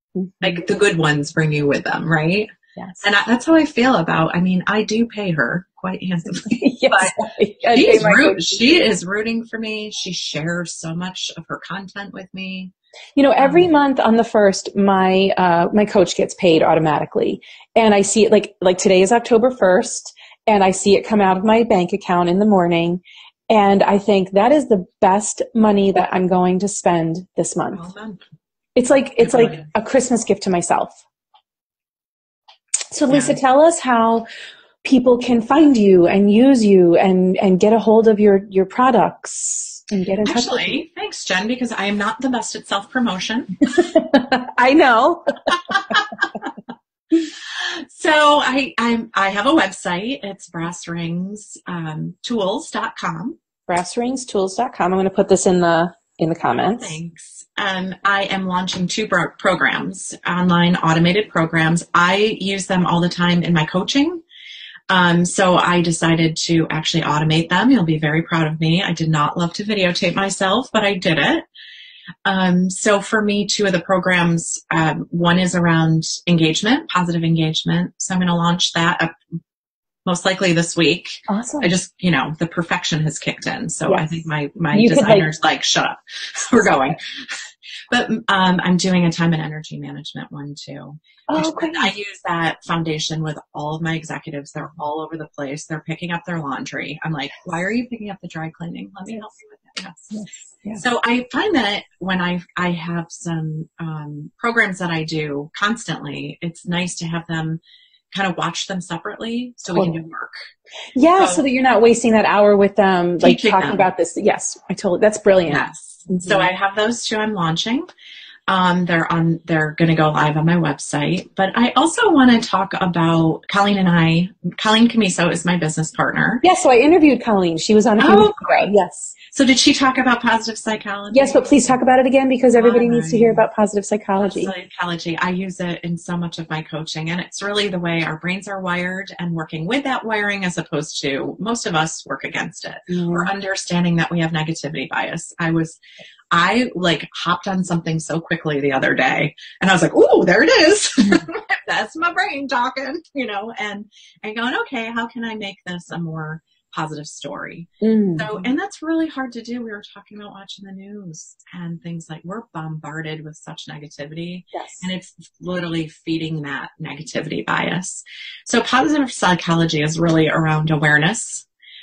Mm-hmm. Like the good ones bring you with them, right? Yes. And I, that's how I feel about, I mean, I do pay her quite handsomely. yes. She's root, she is rooting for me. She shares so much of her content with me. You know, every um, month on the first, my uh, my coach gets paid automatically, and I see it like like today is October first, and I see it come out of my bank account in the morning, and I think that is the best money that I'm going to spend this month. It's like it's like a Christmas gift to myself. So Lisa, yeah. tell us how people can find you and use you and, and get a hold of your, your products and get in touch Actually, thanks, Jen, because I am not the best at self promotion. I know. so I, I, I have a website. It's brassringstools.com. Um, brassringstools.com. I'm going to put this in the, in the comments. Thanks um, I am launching two pro- programs, online automated programs. I use them all the time in my coaching. Um, so I decided to actually automate them. You'll be very proud of me. I did not love to videotape myself, but I did it. Um, so for me, two of the programs, um, one is around engagement, positive engagement. So I'm going to launch that up most likely this week. Awesome. I just, you know, the perfection has kicked in. So Yes. I think my, my You could, like- designer's like, shut up, we're going. But um, I'm doing a time and energy management one too. Oh, great. I use that foundation with all of my executives. They're all over the place. They're picking up their laundry. I'm like, why are you picking up the dry cleaning? Let me help you with that. Yes. Yes, yes. So I find that when I I have some um, programs that I do constantly, it's nice to have them kind of watch them separately so we can do work. Yeah, So- so that you're not wasting that hour with them, like talking them. about this. Yes, I totally. That's brilliant. Yes. Mhm. So I have those two I'm launching. Um, they're on. They're going to go live on my website. But I also want to talk about Colleen and I. Colleen Camiso is my business partner. Yeah, so I interviewed Colleen. She was on a Oh, great. Yes. So did she talk about positive psychology? Yes, but please talk about it again because everybody All needs to hear about positive psychology. Psychology. I use it in so much of my coaching, and it's really the way our brains are wired and working with that wiring as opposed to most of us work against it. Mm. or understanding that we have negativity bias. I was, I like hopped on something so quickly the other day and I was like, oh, there it is. That's my brain talking, you know, and, and going, okay, how can I make this a more positive story? Mm. So, and that's really hard to do. We were talking about watching the news and things like we're bombarded with such negativity yes. and it's literally feeding that negativity bias. So positive psychology is really around awareness.